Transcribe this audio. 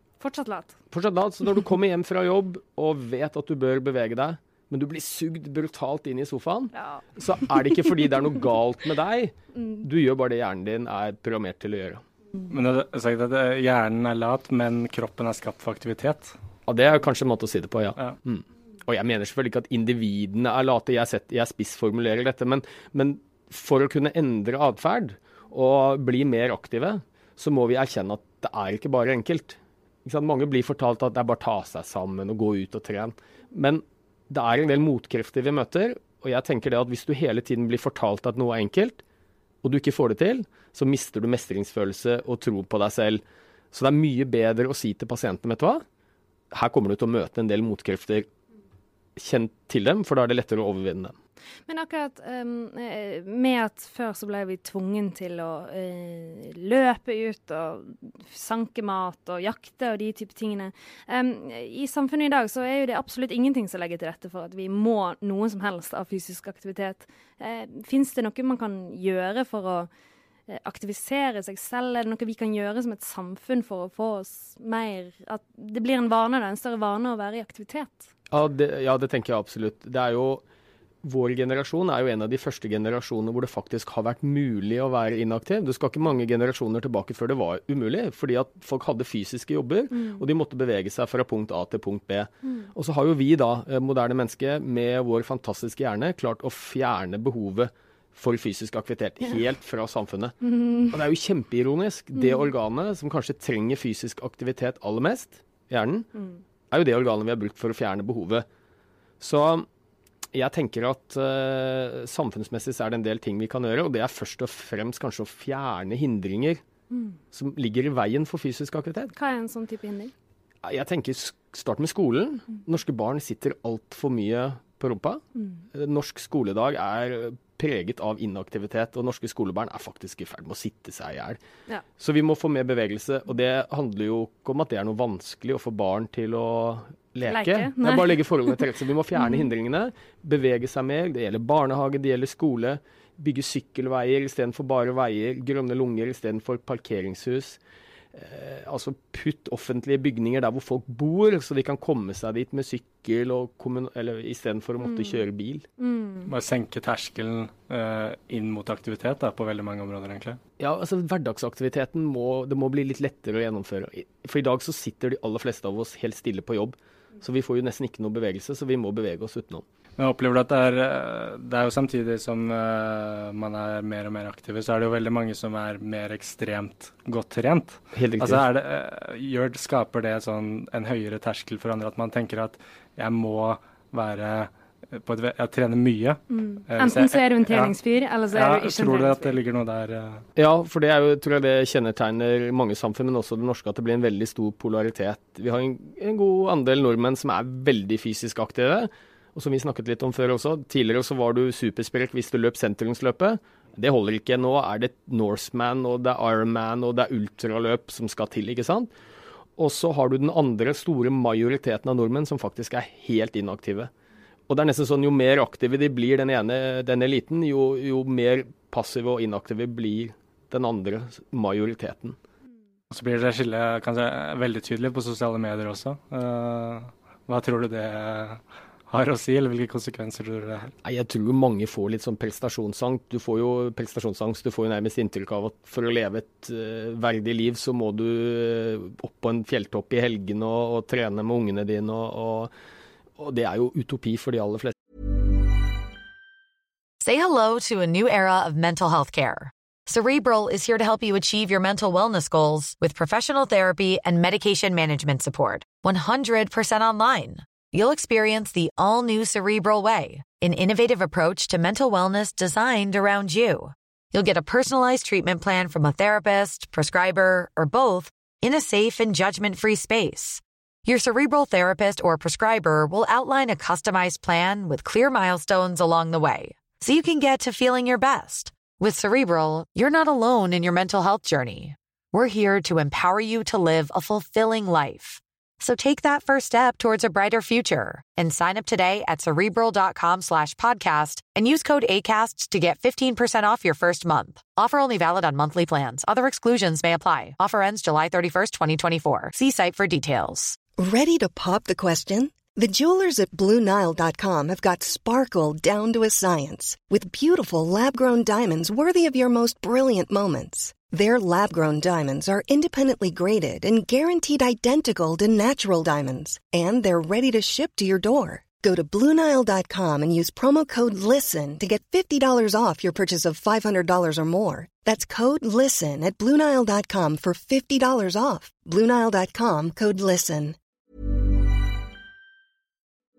Fortsatt lat. Fortsatt lat. Så når du kommer hjem fra jobb og vet at du bør bevege deg, men du blir sugd brutalt inn i sofaen, ja. så er det ikke fordi det er noe galt med deg. Mm. Du gjør bare det hjernen din er programmert til å gjøre. Men du har sagt at Hjernen er lat, men kroppen er skapt for aktivitet? Ja, Det er kanskje en måte å si det på, ja. ja. Mm. Og jeg mener selvfølgelig ikke at individene er late, jeg, setter, jeg spissformulerer dette, men, men for å kunne endre atferd og bli mer aktive, så må vi erkjenne at det er ikke bare enkelt. Ikke Mange blir fortalt at det er bare å ta seg sammen og gå ut og trene. Men det er en del motkrefter vi møter, og jeg tenker det at hvis du hele tiden blir fortalt at noe er enkelt, og du ikke får det til, så mister du mestringsfølelse og tro på deg selv. Så det er mye bedre å si til pasienten, vet du hva, her kommer du til å møte en del motkrefter. Kjenn til dem, for da er det lettere å overvinne dem. Men akkurat um, med at før så ble vi tvungen til å uh, løpe ut og sanke mat og jakte og de type tingene. Um, I samfunnet i dag så er jo det absolutt ingenting som legger til rette for at vi må noe som helst av fysisk aktivitet. Uh, Fins det noe man kan gjøre for å aktivisere seg selv? Er det noe vi kan gjøre som et samfunn for å få oss mer At det blir en vane, da, en større vane å være i aktivitet? Ja det, ja, det tenker jeg absolutt. Det er jo vår generasjon er jo en av de første generasjonene hvor det faktisk har vært mulig å være inaktiv. Du skal ikke mange generasjoner tilbake før det var umulig, fordi at folk hadde fysiske jobber, mm. og de måtte bevege seg fra punkt A til punkt B. Mm. Og så har jo vi da, eh, moderne mennesker, med vår fantastiske hjerne, klart å fjerne behovet for fysisk aktivitet helt fra samfunnet. Mm. Og det er jo kjempeironisk. Det mm. organet som kanskje trenger fysisk aktivitet aller mest, hjernen, mm. er jo det organet vi har brukt for å fjerne behovet. Så jeg tenker at uh, samfunnsmessig så er det en del ting vi kan gjøre, og det er først og fremst kanskje å fjerne hindringer mm. som ligger i veien for fysisk aktivitet. Hva er en sånn type hindring? Jeg tenker start med skolen. Mm. Norske barn sitter altfor mye på rumpa. Mm. Norsk skoledag er preget av inaktivitet. Og norske skolebarn er faktisk i ferd med å sitte seg i hjel. Ja. Så vi må få mer bevegelse. Og det handler jo ikke om at det er noe vanskelig å få barn til å leke. Leke, Det er bare å legge forholdene til rette. Så vi må fjerne hindringene. Bevege seg mer. Det gjelder barnehage, det gjelder skole. Bygge sykkelveier istedenfor bare veier. Grønne lunger istedenfor parkeringshus. Eh, altså putt offentlige bygninger der hvor folk bor, så de kan komme seg dit med sykkel eller istedenfor å måtte kjøre bil. Mm. Bare senke terskelen eh, inn mot aktivitet da, på veldig mange områder, egentlig. Ja, altså Hverdagsaktiviteten må, det må bli litt lettere å gjennomføre. For i dag så sitter de aller fleste av oss helt stille på jobb. Så vi får jo nesten ikke noe bevegelse, så vi må bevege oss utenom. Men jeg opplever at det er, eh, det er jo samtidig som uh, man er mer og mer aktive, så er det jo veldig mange som er mer ekstremt godt trent. Helt. Altså er det, eh, gjør, Skaper det sånn en høyere terskel for andre at man tenker at jeg må være på et, Jeg trener mye. Mm. Enten så er du en ja. treningsfyr, eller så er Ja, du ikke en tror du at det ligger noe der? Ja, for det er jo, tror jeg det kjennetegner mange samfunn, men også det norske, at det blir en veldig stor polaritet. Vi har en, en god andel nordmenn som er veldig fysisk aktive, og som vi snakket litt om før også. Tidligere så var du supersprek hvis du løp sentrumsløpet. Det holder ikke. Nå er det Norseman, og det er Ironman, og det er ultraløp som skal til, ikke sant? Og så har du den andre store majoriteten av nordmenn som faktisk er helt inaktive. Og det er nesten sånn, Jo mer aktive de blir, den ene, den eliten, jo, jo mer passive og inaktive blir den andre majoriteten. Og så blir det skillet kanskje veldig tydelig på sosiale medier også. Eh, hva tror du det har å si, eller hvilke konsekvenser tror du det har? Jeg tror mange får litt sånn prestasjonsangst. Du får jo prestasjonsangst, du får jo nærmest inntrykk av at for å leve et uh, verdig liv, så må du eh, opp på en fjelltopp i helgene og, og trene med ungene dine. Og, og, og det er jo utopi for de aller fleste. Say hello to a new era of mental health care. Cerebral is here to help you achieve your mental wellness goals with professional therapy and medication management support. 100% online. You'll experience the all new Cerebral Way, an innovative approach to mental wellness designed around you. You'll get a personalized treatment plan from a therapist, prescriber, or both in a safe and judgment free space. Your cerebral therapist or prescriber will outline a customized plan with clear milestones along the way, so you can get to feeling your best. With Cerebral, you're not alone in your mental health journey. We're here to empower you to live a fulfilling life. So take that first step towards a brighter future and sign up today at cerebral.com slash podcast and use code ACAST to get 15% off your first month. Offer only valid on monthly plans. Other exclusions may apply. Offer ends July 31st, 2024. See site for details. Ready to pop the question? The jewelers at BlueNile.com have got sparkle down to a science with beautiful lab grown diamonds worthy of your most brilliant moments. Their lab grown diamonds are independently graded and guaranteed identical to natural diamonds, and they're ready to ship to your door. Go to BlueNile.com and use promo code LISTEN to get $50 off your purchase of $500 or more. That's code LISTEN at BlueNile.com for $50 off. BlueNile.com code LISTEN.